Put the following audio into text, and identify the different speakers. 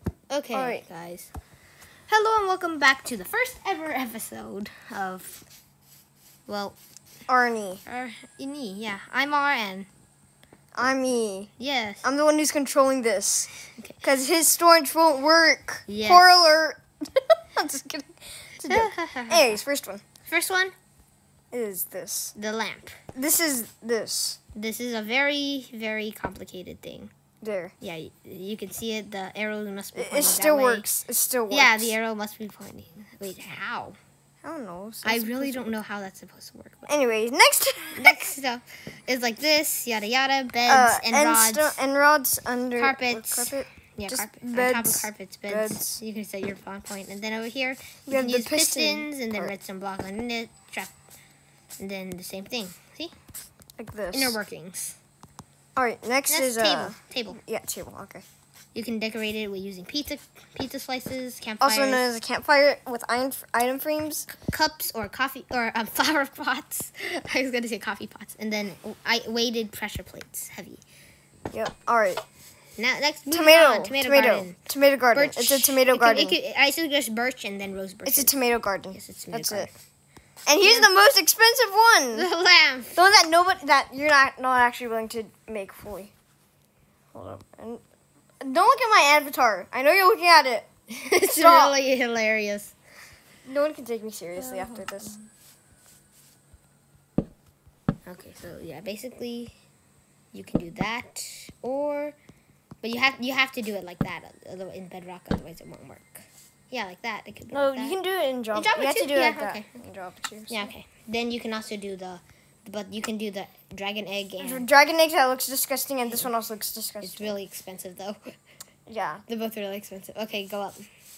Speaker 1: Okay,
Speaker 2: Alright.
Speaker 1: guys. Hello and welcome back to the first ever episode of, well,
Speaker 2: Arnie.
Speaker 1: Er, our me. Yeah, I'm RN.
Speaker 2: I'm me.
Speaker 1: Yes.
Speaker 2: I'm the one who's controlling this.
Speaker 1: Okay.
Speaker 2: Because his storage won't work.
Speaker 1: Yes.
Speaker 2: Poor alert. I'm just kidding. It's a joke. Anyways, first one
Speaker 1: First one,
Speaker 2: is this.
Speaker 1: the lamp.
Speaker 2: This is this.
Speaker 1: This is a very, very complicated thing.
Speaker 2: There.
Speaker 1: Yeah, y- you can see it. The arrow must be
Speaker 2: It,
Speaker 1: pointing
Speaker 2: it still
Speaker 1: that way.
Speaker 2: works. It still works.
Speaker 1: Yeah, the arrow must be pointing. Wait, how?
Speaker 2: I don't know. so
Speaker 1: I really don't know how that's supposed to work. But
Speaker 2: Anyways, next.
Speaker 1: next stuff is like this, yada yada, beds
Speaker 2: uh,
Speaker 1: and, rods.
Speaker 2: and rods under
Speaker 1: Carpets.
Speaker 2: Carpet.
Speaker 1: yeah,
Speaker 2: just
Speaker 1: carpet. on top of carpets, beds.
Speaker 2: beds.
Speaker 1: You can set your spawn point, and then over here
Speaker 2: We
Speaker 1: you
Speaker 2: have
Speaker 1: can
Speaker 2: the
Speaker 1: use
Speaker 2: piston
Speaker 1: pistons, and then redstone block on it, trap, and then the same thing. See
Speaker 2: Like this.
Speaker 1: inner workings.
Speaker 2: All right. Next
Speaker 1: That's
Speaker 2: is
Speaker 1: table.
Speaker 2: uh.
Speaker 1: Table.
Speaker 2: Yeah, table. Okay.
Speaker 1: You can decorate it with using pizza, pizza slices, campfires,
Speaker 2: Also known as a campfire with iron item frames.
Speaker 1: cups, or coffee, or um, flower pots. I was gonna say coffee pots, and then I weighted pressure plates, heavy.
Speaker 2: Yep. All right.
Speaker 1: Now next
Speaker 2: Tomato.
Speaker 1: on, tomato, garden.
Speaker 2: Tomato garden.
Speaker 1: Birch.
Speaker 2: It's a tomato
Speaker 1: It could-
Speaker 2: garden.
Speaker 1: It could, I suggest birch and then rose birch.
Speaker 2: It's a tomato garden.
Speaker 1: Yes, it's tomato
Speaker 2: That's
Speaker 1: garden.
Speaker 2: it. And here's the most expensive one.
Speaker 1: The lamp.
Speaker 2: The one that nobody that you're not not actually willing to make fully. Hold up. And don't look at my avatar. I know you're looking at it.
Speaker 1: it's
Speaker 2: Stop.
Speaker 1: really hilarious.
Speaker 2: No one can take me seriously after this.
Speaker 1: Okay, so yeah, basically, you can do that, or, but you have you have to do it like that other- in Bedrock, otherwise it won't work. Yeah, like that. It could be.
Speaker 2: No,
Speaker 1: like
Speaker 2: you can do it in. Java you have
Speaker 1: too?
Speaker 2: to do it
Speaker 1: Yeah,
Speaker 2: like
Speaker 1: okay.
Speaker 2: that in too.
Speaker 1: Yeah, okay. Then you can also do the, but you can do the dragon egg, and
Speaker 2: Dragon egg that looks disgusting, and this one also looks disgusting.
Speaker 1: it's really expensive though.
Speaker 2: Yeah.
Speaker 1: They're both really expensive. Okay, go up.